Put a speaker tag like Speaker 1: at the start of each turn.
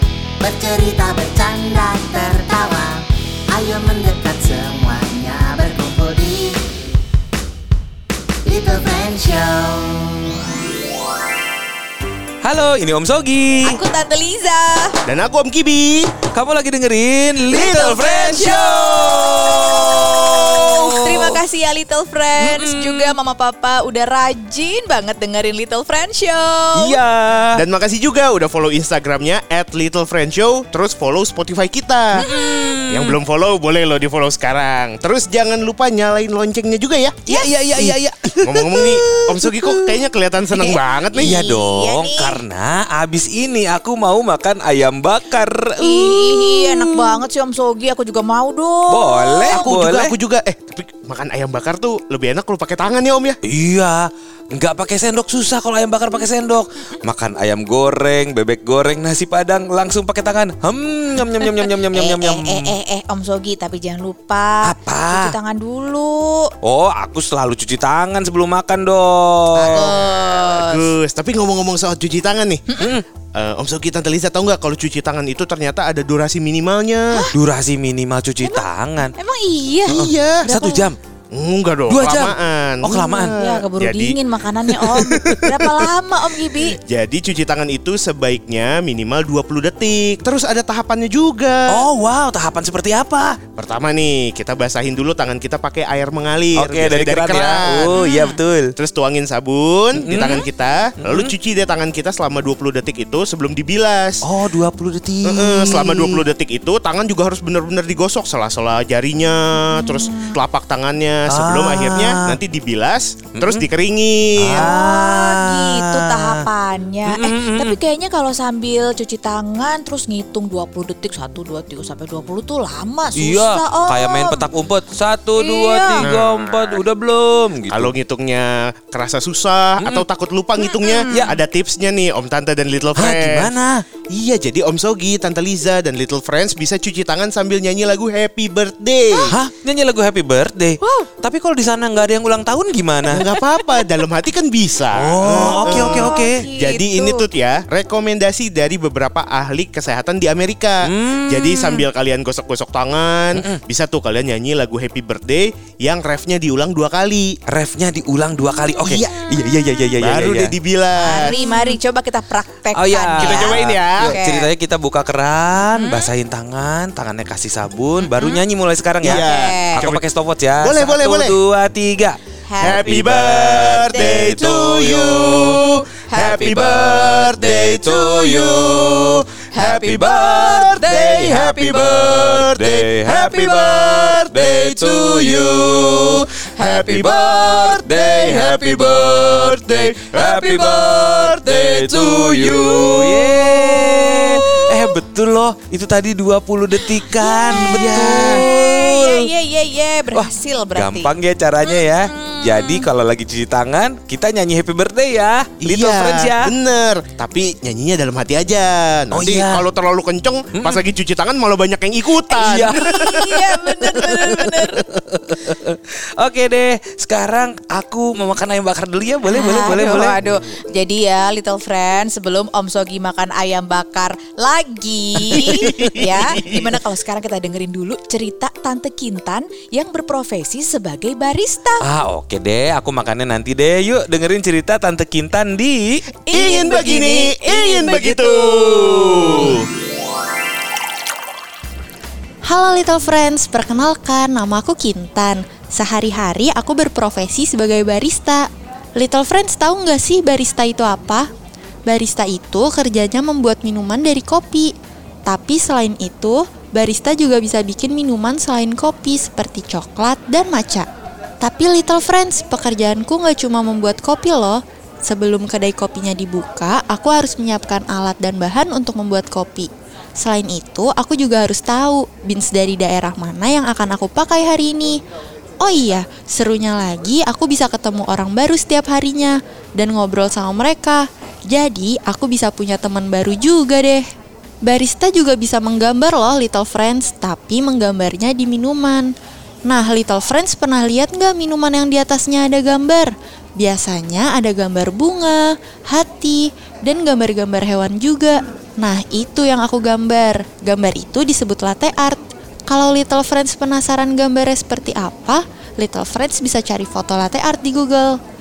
Speaker 1: Bercerita, bercanda, tertawa Ayo mendekat semuanya Berkumpul di Little Friend Show
Speaker 2: Halo, ini Om Sogi.
Speaker 3: Aku Tante Liza.
Speaker 4: Dan aku Om Kibi.
Speaker 2: Kamu lagi dengerin Little Friend Show.
Speaker 3: Terima kasih ya Little Friends juga Mama Papa udah rajin banget dengerin Little Friends Show.
Speaker 2: Iya. Dan
Speaker 4: Dan makasih juga udah follow Instagramnya at Little Friend Show. Terus follow Spotify kita. Yang belum follow boleh lo di follow sekarang. Terus jangan lupa nyalain loncengnya juga ya.
Speaker 2: Iya, iya, iya, iya, iya.
Speaker 4: Ngomong-ngomong nih, Om Sugi kok kayaknya kelihatan seneng banget nih.
Speaker 2: Iya dong,
Speaker 3: nih.
Speaker 2: karena abis ini aku mau makan ayam bakar.
Speaker 3: Ih, enak banget sih Om Sogi. Aku juga mau dong.
Speaker 2: Boleh,
Speaker 4: Aku
Speaker 2: boleh.
Speaker 4: juga, aku juga. Eh, tapi makan ayam bakar tuh lebih enak kalau pakai tangan ya Om ya.
Speaker 2: Iya, nggak pakai sendok susah kalau ayam bakar pakai sendok. Makan ayam goreng, bebek goreng, nasi padang langsung pakai tangan. Hmm, nyam nyam nyam nyam nyam nyam
Speaker 3: Eh,
Speaker 2: nyam nyam.
Speaker 3: eh, eh, eh, eh, Om Sogi, tapi jangan lupa
Speaker 2: Apa?
Speaker 3: cuci tangan dulu.
Speaker 2: Oh, aku selalu cuci tangan sebelum makan dong.
Speaker 4: Bagus. Tapi ngomong-ngomong soal cuci tangan nih. Eh, Om Sugi, Tante Lisa tahu nggak kalau cuci tangan itu ternyata ada durasi minimalnya?
Speaker 2: Durasi minimal cuci tangan
Speaker 3: Emang iya.
Speaker 4: Iya.
Speaker 2: satu jam.
Speaker 4: Enggak dong,
Speaker 2: Dua jam?
Speaker 4: kelamaan. Iya.
Speaker 2: Oh, kelamaan.
Speaker 3: Ya keburu
Speaker 4: Jadi-
Speaker 3: dingin makanannya Om. Berapa lama Om Gibi?
Speaker 4: Jadi cuci tangan itu sebaiknya minimal 20 detik. Terus ada tahapannya juga.
Speaker 2: Oh wow, tahapan seperti apa?
Speaker 4: Pertama nih, kita basahin dulu tangan kita pakai air mengalir. Biasanya
Speaker 2: Oh iya betul.
Speaker 4: Terus tuangin sabun di tangan kita, lalu cuci deh tangan kita selama 20 detik itu sebelum dibilas.
Speaker 2: Oh 20 detik.
Speaker 4: Heeh, selama 20 detik itu tangan juga harus benar-benar digosok sela-sela jarinya, terus telapak tangannya sebelum
Speaker 2: Ah.
Speaker 4: akhirnya nanti dibilas, terus dikeringin.
Speaker 2: Ah.
Speaker 3: Gitu tahapannya. Eh, tapi kayaknya kalau sambil cuci tangan terus ngitung 20 detik 1 2 3 sampai 20 tuh lama,
Speaker 2: Iya,
Speaker 3: susah oh. Om.
Speaker 2: kayak main petak umpet. Satu, dua,
Speaker 3: Iya.
Speaker 2: tiga,
Speaker 4: Nah.
Speaker 2: empat. Udah belum? Gitu. Hmm.
Speaker 4: Kalau ngitungnya kerasa susah atau takut lupa ngitungnya, ada tipsnya nih Om Tante dan Little
Speaker 2: Hah,
Speaker 4: Friends.
Speaker 2: gimana?
Speaker 4: Iya, jadi Om Sogi, Tante Liza dan Little Friends bisa cuci tangan sambil nyanyi lagu Happy Birthday.
Speaker 2: Hah? Nyanyi lagu Happy Birthday. Tapi kalau di sana nggak ada yang ulang tahun gimana?
Speaker 4: Enggak apa-apa, dalam hati kan bisa.
Speaker 2: Oh, Gitu. oke oke oke.
Speaker 3: Iya.
Speaker 4: Jadi ini tuh ya rekomendasi dari beberapa ahli kesehatan di Amerika.
Speaker 2: Hmm.
Speaker 4: Jadi sambil kalian gosok-gosok tangan, bisa tuh kalian nyanyi lagu Happy Birthday yang refnya diulang dua kali.
Speaker 2: Refnya diulang dua kali. Oke. Iya iya iya iya iya.
Speaker 4: Baru
Speaker 2: iya.
Speaker 4: deh dibilas.
Speaker 3: Mari mari coba kita praktekkan.
Speaker 2: Oh iya.
Speaker 4: Kita cobain ya.
Speaker 2: Yuk,
Speaker 3: Oke.
Speaker 2: Ceritanya kita buka keran, basahin tangan, tangannya kasih sabun, baru nyanyi mulai sekarang ya.
Speaker 4: Iya.
Speaker 2: Aku
Speaker 4: Coba-
Speaker 2: pakai stopwatch ya.
Speaker 4: Boleh, boleh,
Speaker 2: Satu,
Speaker 4: boleh.
Speaker 2: dua, tiga.
Speaker 4: Happy birthday to you. Happy birthday to you. Happy birthday, happy birthday, happy birthday to you. Happy birthday, happy birthday, happy birthday to you.
Speaker 2: Yeay. Eh betul loh, itu tadi 20 detikan. Betul.
Speaker 3: Ye ye ye ye iya, berhasil berarti.
Speaker 2: Gampang ya caranya ya. Jadi kalau lagi cuci tangan, kita nyanyi happy birthday ya. Little
Speaker 4: iya,
Speaker 2: friends ya.
Speaker 4: Bener, tapi nyanyinya dalam hati aja.
Speaker 2: Oh,
Speaker 4: Nanti
Speaker 2: iya.
Speaker 4: kalau terlalu kenceng, pas lagi cuci tangan malah banyak yang ikutan.
Speaker 2: Iya.
Speaker 3: iya bener bener bener.
Speaker 2: Oke deh, sekarang aku mau makan ayam bakar dulu ya. Boleh, boleh, boleh,
Speaker 3: Aduh,
Speaker 2: boleh.
Speaker 3: Aduh. Jadi ya little friend sebelum Om Sogi makan ayam bakar lagi ya. Gimana kalau sekarang kita dengerin dulu cerita Tante Kintan yang berprofesi sebagai barista.
Speaker 2: Ah oke deh, aku makannya nanti deh. Yuk dengerin cerita Tante Kintan di
Speaker 4: Ingin begini, ingin begitu.
Speaker 5: Halo Little Friends, perkenalkan nama aku Kintan. Sehari-hari aku berprofesi sebagai barista. Little Friends tahu nggak sih barista itu apa? Barista itu kerjanya membuat minuman dari kopi. Tapi selain itu, barista juga bisa bikin minuman selain kopi seperti coklat dan matcha. Tapi Little Friends, pekerjaanku nggak cuma membuat kopi loh. Sebelum kedai kopinya dibuka, aku harus menyiapkan alat dan bahan untuk membuat kopi. Selain itu, aku juga harus tahu beans dari daerah mana yang akan aku pakai hari ini. Oh iya, serunya lagi aku bisa ketemu orang baru setiap harinya dan ngobrol sama mereka. Jadi, aku bisa punya teman baru juga deh. Barista juga bisa menggambar loh Little Friends, tapi menggambarnya di minuman. Nah, Little Friends pernah lihat nggak minuman yang di atasnya ada gambar? Biasanya ada gambar bunga, hati, dan gambar-gambar hewan juga. Nah, itu yang aku gambar. Gambar itu disebut latte art. Kalau Little Friends penasaran gambarnya seperti apa, Little Friends bisa cari foto latte art di Google.